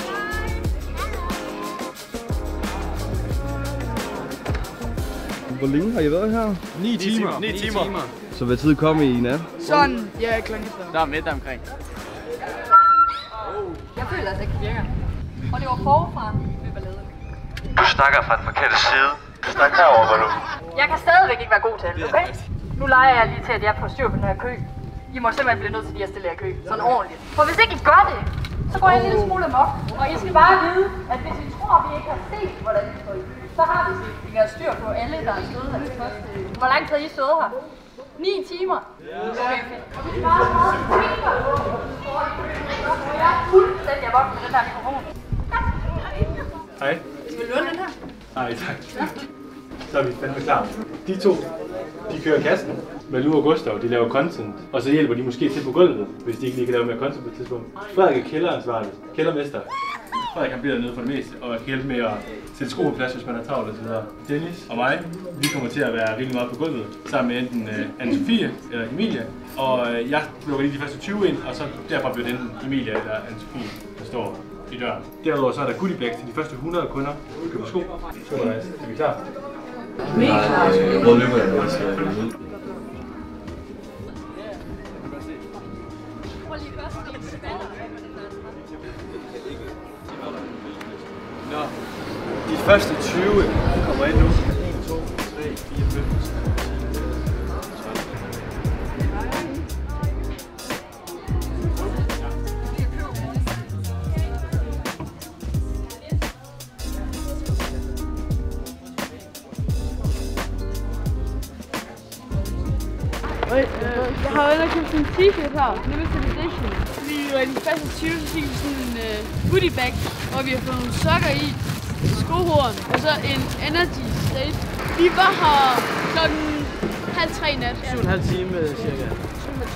Hvor længe har I været her? 9 timer. 9 timer. Så hvad tid kom I i nat? Sådan, ja, klokken Der er midt omkring. Jeg føler altså ikke, det virker. Og det var forfra med balladen. Du snakker fra den forkerte side. Snak herover, hvor du. Jeg kan stadigvæk ikke være god til det, okay? Nu leger jeg lige til, at jeg får styr på den her kø. I må simpelthen blive nødt til lige at stille jer i kø. Sådan ordentligt. For hvis ikke I gør det, så går jeg en lille smule amok. Og I skal bare vide, at hvis I tror, at vi ikke har set, hvordan vi står i kø, så har vi. Vi har styr på alle, der er stået her til første. Hvor lang tid har I stået her? 9 timer? Okay, fedt. Og hvis I bare har tænker på, får jeg fuldstændig amok med den her mikrofon. Hej. Skal vi låne den her? Nej, tak. Så er vi fandme klar. De to, de kører kassen. Malu og Gustav, de laver content, og så hjælper de måske til på gulvet, hvis de ikke lige kan lave mere content på et tidspunkt. Frederik er kælderansvarlig, kældermester. Frederik han bliver dernede for det meste, og kan hjælpe med at sætte sko på plads, hvis man har travlt osv. Dennis og mig, vi kommer til at være rimelig meget på gulvet, sammen med enten uh, Anne-Sophie eller Emilie. Og uh, jeg lukker lige de første 20 ind, og så derfra bliver det enten Emilie eller Anne-Sophie, der står i døren. Derudover så er der goodie bags til de første 100 kunder, der køber sko. Super nice. Er vi klar? Hvor løber jeg, de første 20 kommer ind nu. 1, 2, 3, 4, 5, 6, Jeg har været købt en t-shirt her, limited edition. Vi var i de første 20, så fik vi sådan en uh, bag, hvor vi har fået nogle sokker i, skohorn, og så en energy state. Vi var her klokken halv tre i nat. 7,5 time cirka.